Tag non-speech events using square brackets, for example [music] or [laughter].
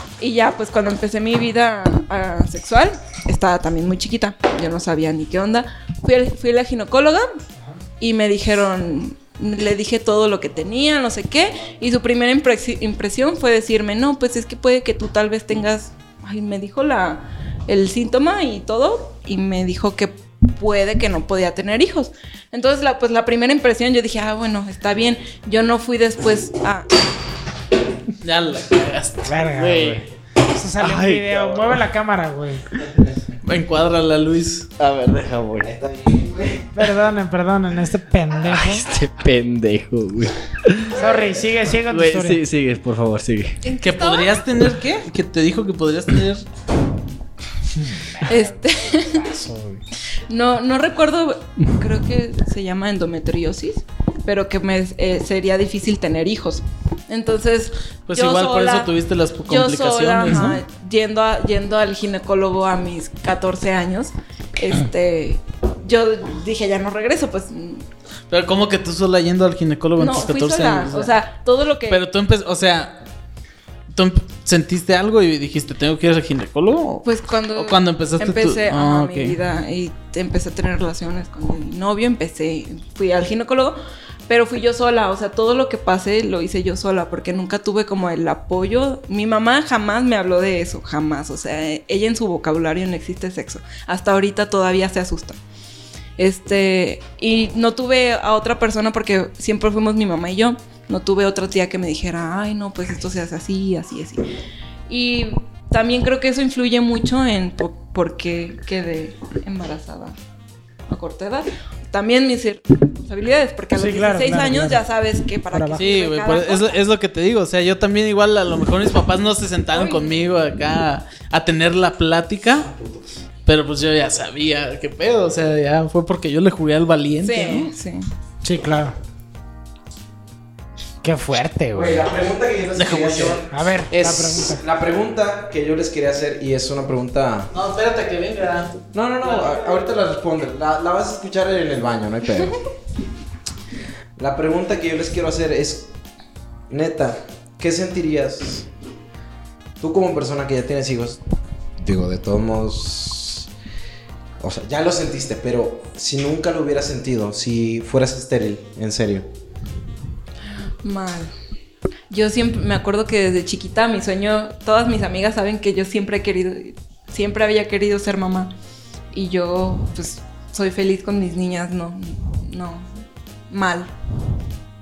Y ya, pues cuando empecé mi vida ah, sexual, estaba también muy chiquita. Yo no sabía ni qué onda. Fui, al- fui a la ginecóloga y me dijeron, le dije todo lo que tenía, no sé qué. Y su primera impresi- impresión fue decirme, no, pues es que puede que tú tal vez tengas... Ay, me dijo la, el síntoma y todo. Y me dijo que puede que no podía tener hijos. Entonces, la, pues la primera impresión yo dije, ah, bueno, está bien. Yo no fui después a, Ya la cagaste. Verga, Güey. güey. Eso sale un Ay, video. Mueve la cámara, güey. Encuádrala, Luis. A ver, deja volar. Está bien, güey. Perdonen, perdonen, este pendejo. Ay, este pendejo, güey. Sorry, sigue, sigue con tu Güey, historia. sí, sigue, por favor, sigue. ¿En qué ¿Que estaba? podrías tener qué? Que te dijo que podrías tener. Este. [laughs] no, no recuerdo, creo que se llama endometriosis, pero que me eh, sería difícil tener hijos. Entonces, Pues yo igual por sola- eso tuviste las yo complicaciones, sola, ajá, ¿no? yendo, a- yendo al ginecólogo a mis 14 años, este, yo dije, ya no regreso, pues Pero como que tú sola yendo al ginecólogo en no, tus fui 14 sola. años. O sea, todo lo que... Pero tú empezaste, o sea, tú em- sentiste algo y dijiste, tengo que ir al ginecólogo. Pues cuando, ¿O cuando empezaste tú? empecé Ah, ajá, ok. mi vida y te- empecé a tener relaciones con mi novio, empecé, fui al ginecólogo, pero fui yo sola, o sea, todo lo que pasé lo hice yo sola porque nunca tuve como el apoyo. Mi mamá jamás me habló de eso, jamás, o sea, eh, ella en su vocabulario no existe sexo. Hasta ahorita todavía se asusta. Este, y no tuve a otra persona porque siempre fuimos mi mamá y yo. No tuve otra tía que me dijera, ay, no, pues esto se hace así, así, así. Y también creo que eso influye mucho en po- por qué quedé embarazada a corta edad. También mis responsabilidades, porque a los Sí, claro, 16 claro, años claro. ya sabes que para, Para qué abajo. Sí, sirve güey, cada por- es, lo- cosa. es lo que te digo. O sea, yo también igual a lo mejor mis papás no se sentaron Uy. conmigo acá a tener la plática. Pero pues yo ya sabía qué pedo. O sea, ya fue porque yo le jugué al valiente, Sí, ¿no? sí. Sí, claro. Qué fuerte, Güey, güey. la pregunta que yo les quería hacer A ver, es. la La pregunta que yo les quería hacer y es una pregunta. No, espérate que venga. No, no, no, a- ahorita la respondo. La, la vas a escuchar en el baño, no hay [laughs] pedo. La pregunta que yo les quiero hacer es, neta, ¿qué sentirías tú como persona que ya tienes hijos? Digo, de todos modos, o sea, ya lo sentiste, pero si nunca lo hubieras sentido, si fueras estéril, en serio. Mal. Yo siempre, me acuerdo que desde chiquita mi sueño, todas mis amigas saben que yo siempre he querido, siempre había querido ser mamá. Y yo, pues, soy feliz con mis niñas, no, no, mal.